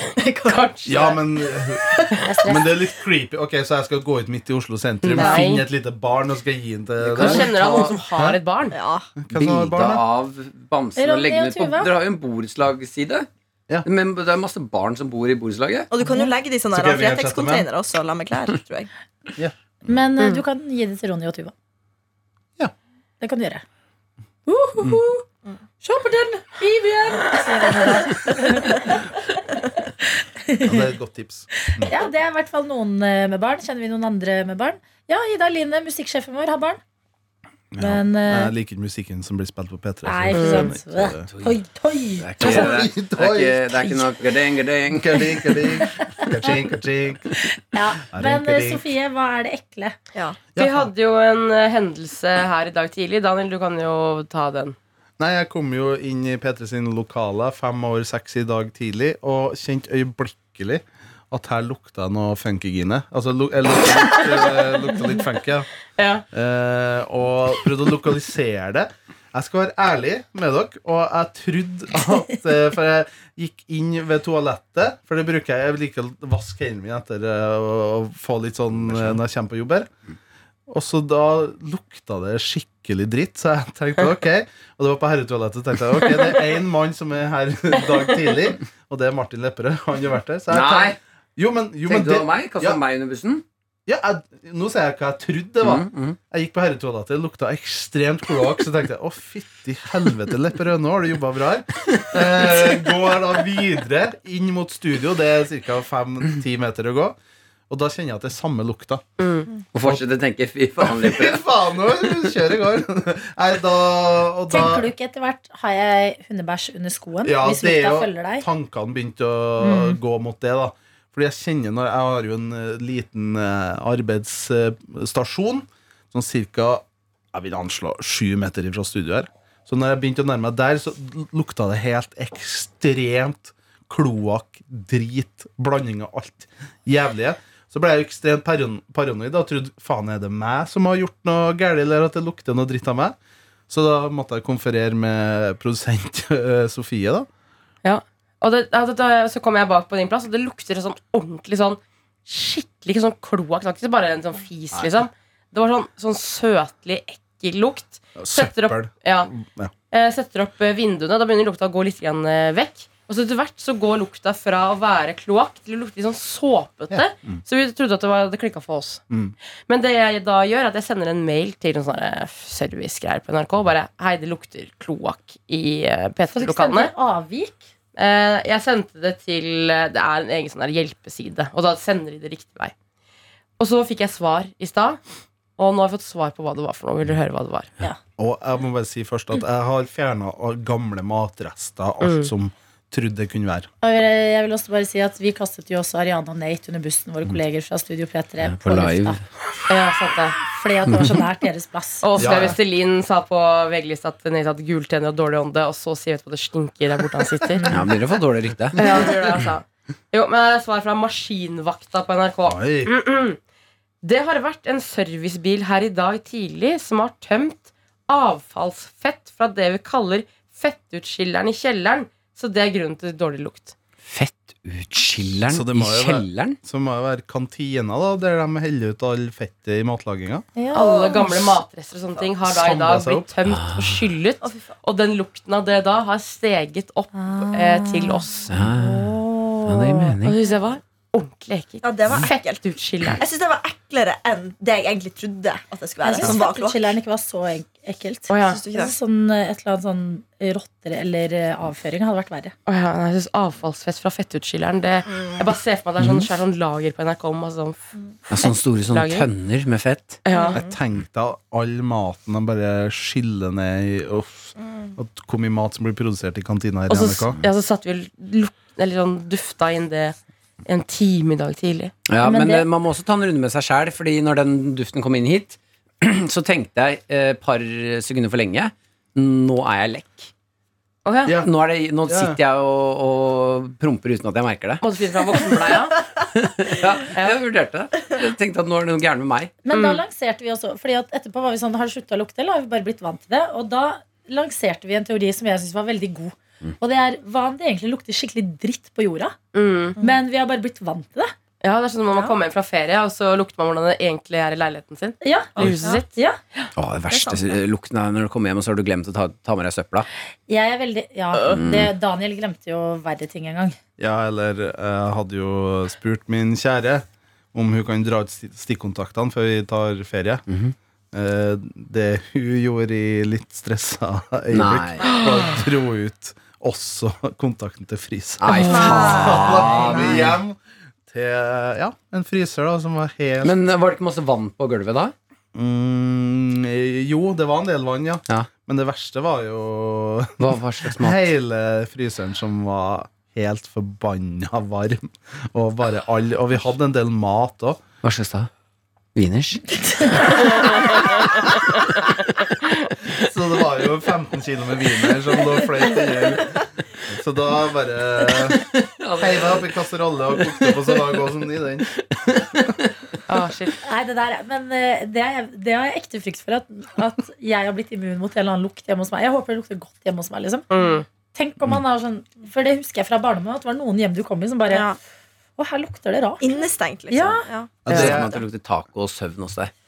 Kanskje. Ja, men, det er stress. men det er litt creepy. Ok, Så jeg skal gå ut midt i Oslo sentrum, Nei. finne et lite barn og skal gi den til Nå deg? kjenner han noen som har et barn. Ja. Hva sa Bilde barnet? av bamsen og Ronny legge og ned på Tuva. Dere har jo en borettslagsside. Ja. Men det er masse barn som bor i borettslaget. Og du kan jo legge det i sånne her Så kan vi gjerne chatte med. Fretex-containere også, la meg klær, tror jeg. Men eh, Mm. du kan gi det til Ronny og Tuva. Ja. Det kan du gjøre. Mm. Uhuhu. Se på den! Ivien! Ja, det er et godt tips. Ja, det er i hvert fall noen eh, med barn. Kjenner vi noen andre med barn? Ja, Ida Line, musikksjefen vår, har barn. Ja. Men eh, Jeg liker ikke musikken som blir spilt på P3. så Nei, jeg ikke skjønner sant. sånn. ikke det. Toi, toi. Det er ikke, det er, det er ikke, det er ikke noe gadeng, gadeng. Kadink, kadink, kachink, kachink. Ja. Er det Men eh, ikke det? Sofie, hva er det ekle? Ja. Ja. Vi hadde jo en eh, hendelse her i dag tidlig. Daniel, du kan jo ta den. Nei, jeg kom jo inn i P3 sine lokaler fem over seks i dag tidlig og kjente øyeblikkelig at her lukta noe funkygine. Altså, lu- jeg lukta litt, eh, lukta litt funky, ja. Ja. Eh, og prøvde å lokalisere det. Jeg skal være ærlig med dere, og jeg trodde at eh, For jeg gikk inn ved toalettet, for det bruker jeg. Jeg liker å vaske hendene mine etter eh, å- å få litt sånn eh, når jeg kommer på jobb her. Og så da lukta det skikkelig dritt, så jeg tenkte ok. Og det var på herretoalettet. tenkte jeg, ok, Det er én mann som er her dag tidlig, og det er Martin Lepperød. Han har vært der. Så jeg Nei! tenkte, jo, men, jo, men Tenkte du det, på meg? Kasta Ja. meg under bussen? ja, jeg, nå sier jeg hva jeg trodde det var. Mm, mm. Jeg gikk på herretoalettet, det lukta ekstremt kloakk, så tenkte jeg å, fytti helvete, Lepperød, nå har du jobba bra her. Eh, går da videre inn mot studio, det er ca. fem-ti meter å gå, og da kjenner jeg at det er samme lukta. Og fortsette å tenke fy faen. Fy Lippe. faen, nå kjører jeg går. Nei, da, og da Tenker du ikke etter hvert Har jeg hundebæsj under skoen? Ja, hvis det er lukta jo- følger deg? Mm. Tankene begynte å gå mot det, da. Fordi jeg kjenner når Jeg har jo en eh, liten arbeidsstasjon, sånn cirka Jeg vil anslå sju meter ifra studioet her. Så når jeg begynte å nærme meg der, så l- lukta det helt ekstremt kloakk, drit, blanding av alt jævlige. Så ble jeg jo ekstremt paron- paranoid og trodde faen er det meg som har gjort noe galt, eller at det lukter noe dritt av meg. Så da måtte jeg konferere med produsent eh, Sofie, da. Og det, ja, det, da- så kom jeg bak på din plass, og det lukter sånn ordentlig sånn Skikkelig ikke sånn kloakk. Det var ikke bare en sånn fis, liksom. Det var sånn, sånn søtlig, ekkel lukt. Setter opp, Søppel. ja, Mm, Ja. eh, setter opp eh, vinduene, da begynner lukta å gå litt grann, eh, vekk. Og så etter hvert så går lukta fra å være kloakk til å lukte litt sånn såpete. Ja, Så vi trodde at det, var- det klikka for oss. Mm. Men det jeg da gjør, er at jeg sender en mail til noen sånne servicegreier på NRK. Bare 'Hei, det lukter kloakk i eh, Får du ikke sende P3-lokalene'. avvik? Eh, jeg sendte det til eh, Det er en egen sånn der hjelpeside, og da sender de det riktig vei. Og så fikk jeg svar i stad, og nå har jeg fått svar på hva det var for noe. Vil du høre hva det var? Og jeg må bare si først at jeg har fjerna gamle matrester, Mm. alt som trodde det kunne være. Og eh, Jeg vil også bare si at Vi kastet jo også Ariana og Nate under bussen, våre kolleger fra Studio P3. på live. lufta. Ja, sant det. Fordi at det var så nært deres plass. Og Åslaug Ja, ja. Vestelin sa på VG-lista at hun hadde gultenner og dårlig ånde, og så sier vi etterpå at det stinker der borte han sitter. Ja, begynner å få dårlig rykte. Ja, det gjør det, altså. Jo, men det er svar fra Maskinvakta på NRK. Oi, Mm. Det har vært en servicebil her i dag tidlig som har tømt avfallsfett fra det vi kaller fettutskilleren i kjelleren. Så det er grunnen til dårlig lukt. Så det Fettutskilleren må i jo være- kjelleren? så må det være kantina, da, der de heller ut all fettet i matlaginga. Alle gamle matrester og sånne ting har da i dag Samlet seg opp. blitt tømt og skyllet. Og den lukten av det da har steget opp eh, Ah. til oss. Ja, ja, Ah, det gir Og det mening. synes jeg var ordentlig ekkelt. Ja, det var ekkelt. Fettutskilleren. Jeg syns det var eklere enn det jeg egentlig trodde. at det skulle Jeg være syns som var kloakk. fettutskilleren ikke var så ek- ekkelt. Å ja. Syns du Jeg ikke det? synes Sånn, eh, et eller annet sånn rotter eller eh, avføring hadde vært verre. Å ja, nei, jeg synes avfallsfett fra fettutskilleren det, Mm. Jeg bare ser for meg det er sånn svært sånn lager på NRK. om, Altså, sånn, Ja, sånne store sånne Lager. tønner med fett. ja. Jeg tenkte at all maten de bare skyller ned i uff, at Hvor mye mat som blir produsert i kantina her Mm. Og i så, NRK. ja, så satt vi og luk, eller sånn, dufta inn det en time i dag tidlig. Ja, Men men, det- eh, man må også ta en runde med seg sjæl, Fordi når den duften kom inn hit, så tenkte jeg et eh, par sekunder for lenge Nå er jeg lekk. Å ja. Ja. Nå, er det, nå Ja. sitter jeg og, og promper uten at jeg merker det. Måtte finne fram voksenbleia. Ja, jeg vurderte det. Jeg tenkte at nå er det noe gærent med meg. Men Mm. da lanserte vi også Fordi at etterpå var vi sånn, har det slutta å lukte, eller har vi bare blitt vant til det? Og da lanserte vi en teori som jeg syns var veldig god. Mm. Og det er hva om det egentlig lukter skikkelig dritt på jorda? Mm. Men vi har bare blitt vant til det. Ja, det er sånn når man kommer hjem fra ferie, og så lukter man hvordan det egentlig er i leiligheten sin. Ja, Eller huset sitt. ja. Å, det verste sant, eh, lukten er når du kommer hjem, og så har du glemt å ta, ta med deg søpla. Jeg er veldig Ja, Mm. det, Daniel glemte jo verre ting en gang. Ja, eller jeg hadde jo spurt min kjære om hun kan dra ut sti- stikkontaktene før vi tar ferie. Eh, Det hun gjorde i litt stressa øyeblikk, Nei. var å dro ut også kontakten til fryseren. Nei, faen. Da var Ah, vi hjem til ja, en fryser da, som var helt Men eh, var det ikke masse vann på gulvet da? mm, Jo, det var en del vann, ja. Ja. Men det verste var jo Hva, hva slags mat? Hele fryseren som var helt forbanna varm. Og, bare all, og vi hadde en del mat òg. Hva slags da? Wieners? Så det var jo 15 kilo med viner som lå fløyt i hjel. Så da bare heiva oppi kasserolle og kokte på så lang gås som i den. Ah, shit. Nei, det der, er- men eh, det, er, det har jeg ekte frykt for. At, at jeg har blitt immun mot en eller annen lukt hjemme hos meg. Jeg håper det lukter godt hjemme hos meg. liksom Mm. Tenk om man har sånn For det husker jeg fra barndommen. At det var noen hjem du kom i som bare Ja. Å, her lukter det rart. Innestengt, liksom. Ja. Ja. Jeg ser for Ja. meg at det lukter taco og søvn hos deg.